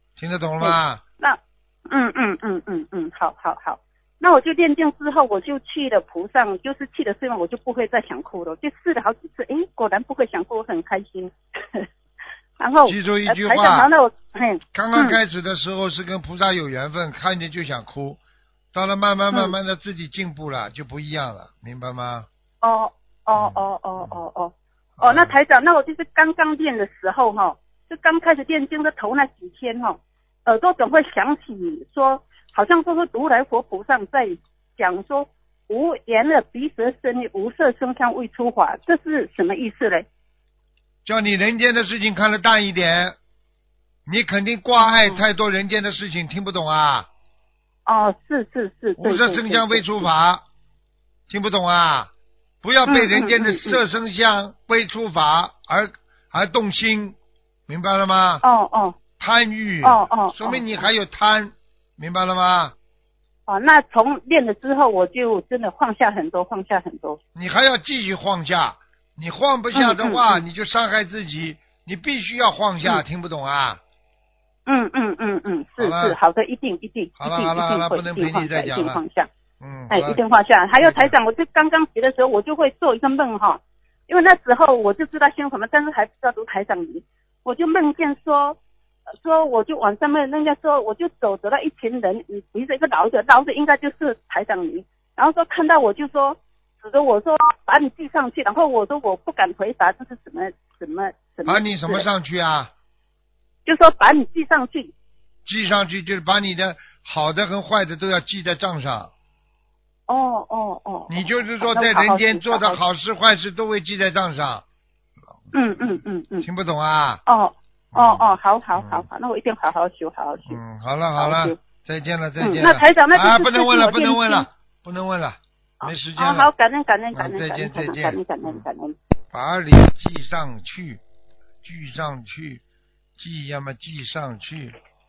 听得懂了吗？那嗯嗯嗯嗯嗯，好好好。那我就练定之后，我就去了菩萨，就是去了寺庙，我就不会再想哭了。我就试了好几次，诶，果然不会想哭，我很开心。 然后记住一句呃台话长，那我嘿，刚刚嗯开始的时候是跟菩萨有缘分，看见就想哭，到了慢慢嗯慢慢的自己进步了，就不一样了，明白吗？哦哦哦哦哦哦哦，那台长，那我就是刚刚练的时候哈、就刚开始练经的头那几天哈、耳朵总会想起说，好像都是如来佛菩萨在讲说，无言的鼻舌身意，无色声香味触法，这是什么意思嘞？叫你人间的事情看得淡一点，你肯定挂碍嗯太多人间的事情，听不懂啊？哦，是是是，对五色声香味触，法，听不懂啊？不要被人间的嗯嗯嗯嗯色声香味触法而而动心，明白了吗对对？对哦哦贪欲，哦哦说明你哦还有贪，明白了吗？哦，那从练了之后，我就真的放下很多，放下很多。你还要继续晃下，你晃不下的话，嗯嗯你就伤害自己，你必须要晃下，嗯听不懂啊？嗯嗯嗯嗯，是好了是，好的，一定一定，一定好了好了好了一不能定陪会，你一定放再下，一讲定了放下。嗯，哎，好了一定放下。还有再见台长，我就刚刚学的时候，我就会做一个梦哈，因为那时候我就知道修什么，但是还不知道读台长名，我就梦见说，呃说我就晚上梦，人家说我就走走到一群人，嗯，围着一个老者，老者应该就是台长您，然后说看到我就说指着我说把你记上去，然后我说我不敢回答，这是什么什么什么？把你什么？上去啊？就说把你记上去。记上去就是把你的好的和坏的都要记在账上。哦哦哦，你哦就是说在人间做的，那我好好事坏事都会记在账上，好嗯嗯嗯嗯，听不懂啊？哦哦哦，好好好好，那我一定好好修，好好修。嗯，好了好了好就，再见了再嗯见，了。那台长，那啊，就是不能问最了近我不能问练了不能问了，没时经。间啊，了好，，感恩感恩嗯感恩再感见恩再感见嗯恩感恩感恩感恩。把你记上去，记上去，记要么记上去。